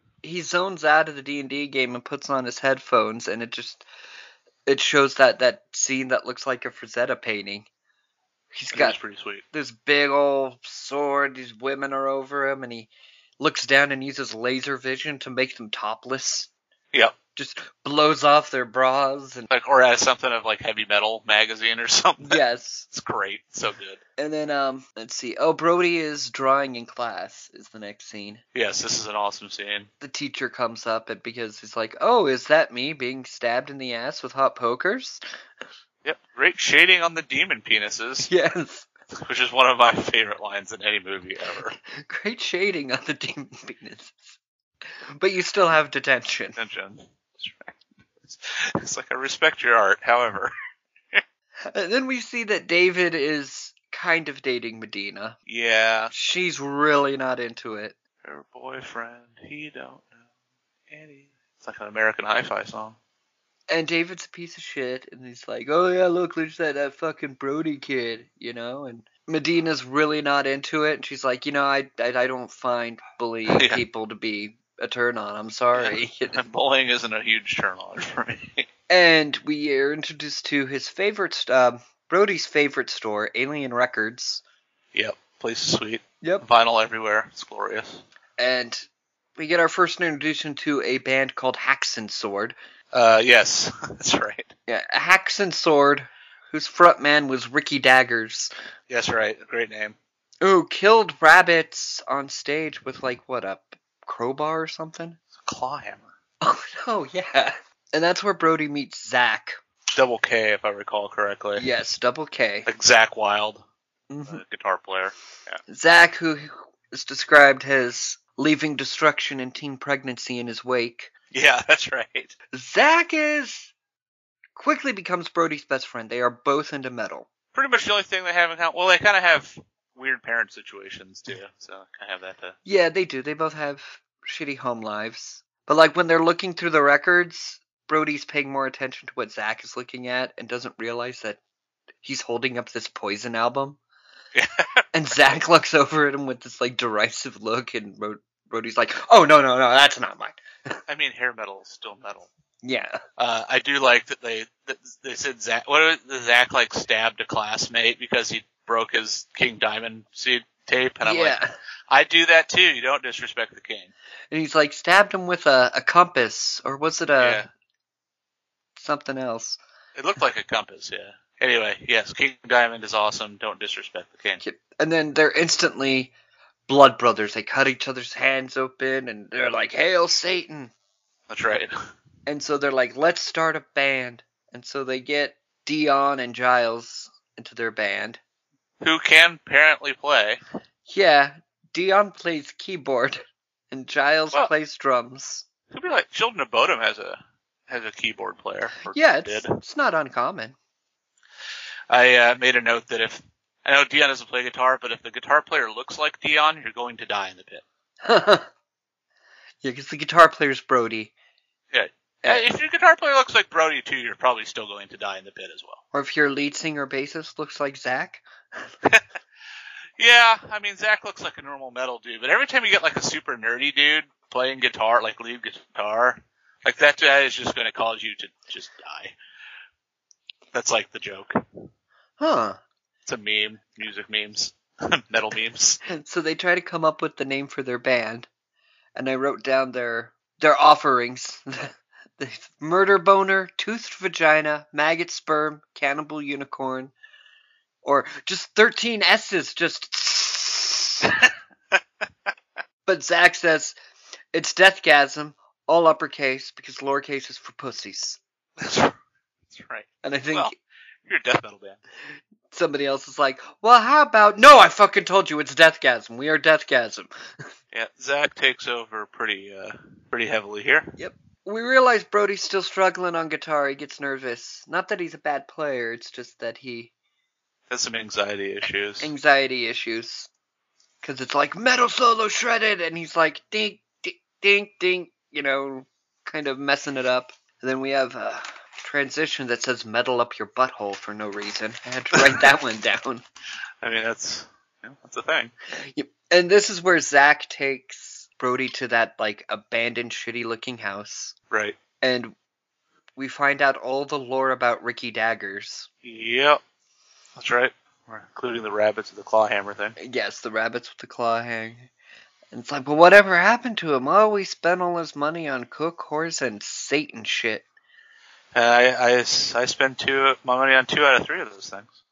he zones out of the D and D game and puts on his headphones, and it just it shows that that scene that looks like a Frazetta painting. He's It was got pretty sweet. this big old sword. These women are over him, and he looks down and uses laser vision to make them topless. Yep. Just blows off their bras, and Like, or as something of like heavy metal magazine or something. yes. It's great. So good. And then um, let's see. Oh, Brody is drawing in class. Is the next scene. Yes, this is an awesome scene. The teacher comes up and because he's like, "Oh, is that me being stabbed in the ass with hot pokers?" Yep. Great shading on the demon penises, Yes. which is one of my favorite lines in any movie ever. Great shading on the demon penises. But you still have detention. Attention. It's like I respect your art, however. And Uh, then we see that David is kind of dating Medina. Yeah. She's really not into it. her boyfriend. He don't know any. It's like an American Hi-Fi song. And David's a piece of shit, and he's like, oh yeah, look, there's that, that fucking Brody kid, you know? And Medina's really not into it, and she's like, you know, I, I, I don't find bullying Yeah. people to be a turn on. I'm sorry. And bullying isn't a huge turn on for me. And we are introduced to his favorite, st- um, Brody's favorite store, Alien Records. yep, place is sweet. Yep. Vinyl everywhere. It's glorious. and we get our first introduction to a band called Haxon Sword. Uh, yes, that's right. Yeah, Haxon Sword, whose frontman was Ricky Daggers, Yes, right. Great name. who killed rabbits on stage with like what a crowbar or something. It's a claw hammer. Oh no, yeah. And that's where Brody meets Zach. Double K, if I recall correctly. Yes, double K. Like Zach Wild, Mhm. the guitar player. Zach, who is described as leaving destruction and teen pregnancy in his wake. Yeah, that's right. Zach is quickly becomes Brody's best friend. They are both into metal. Pretty much the only thing they have in common. Well, they kind of have weird parent situations too, so I have that to. Yeah, they do. They both have shitty home lives. But like when they're looking through the records, Brody's paying more attention to what Zach is looking at and doesn't realize that he's holding up this poison album. and Zach looks over at him with this like derisive look and Bro- Brody's like, Oh no no no, that's not mine. I mean, hair metal is still metal. Yeah. Uh, I do like that they that they said Zach. What was- that Zach like stabbed a classmate because he broke his King Diamond seed tape, and I'm yeah. like, I do that too. You don't disrespect the king. and he's like stabbed him with a, a compass or was it a Yeah. something else? It looked like a compass. Yeah. Anyway, yes, King Diamond is awesome. Don't disrespect the king. and then they're instantly blood brothers. They cut each other's hands open and they're like, Hail Satan! That's right. And so they're like, Let's start a band. And so they get Dion and Giles into their band. Who can apparently play? Yeah, Dion plays keyboard and Giles Well- plays drums. Could be like Children of Bodom has a has a keyboard player. or Yeah, it's, did. it's not uncommon. I uh, made a note that if I know Dion doesn't play guitar, but if the guitar player looks like Dion, you're going to die in the pit. yeah, because the guitar player's Brody. Yeah. Uh, Hey, if your guitar player looks like Brody too, you're probably still going to die in the pit as well. or if your lead singer bassist looks like Zach. Yeah, I mean Zach looks like a normal metal dude, but every time you get like a super nerdy dude playing guitar, like lead guitar, like that guy is just going to cause you to just die. That's like the joke. Huh. It's a meme, music memes, metal memes. So they try to come up with the name for their band, and I wrote down their their offerings: the murder boner, toothed vagina, maggot sperm, cannibal unicorn, or just thirteen S's. Just. but Zach says it's deathgasm, all uppercase because lowercase is for pussies, That's right. and I think. Well. You're a death metal band. Somebody else is like, well, how about? No, I fucking told you, it's deathgasm. We are deathgasm. Yeah, Zach takes over pretty uh, pretty heavily here. we realize Brody's still struggling on guitar. He gets nervous. Not that he's a bad player, it's just that he Has some anxiety issues. anxiety issues. Cause it's like metal solo shredded, and he's like dink dink dink dink, you know, kind of messing it up. And then we have a transition that says metal up your butthole for no reason. I had to write that one down. I mean, that's yeah, that's a thing. And this is where Zach takes Brody to that like abandoned, shitty-looking house, Right. and we find out all the lore about Ricky Daggers. Yep. That's right. We're including the rabbits and the claw hammer thing. Yes, the rabbits with the claw hang. And it's like, well, whatever happened to him? Oh, he spent all his money on cook, horse, and Satan shit. Uh, I, I s- I spend two my money on two out of three of those things.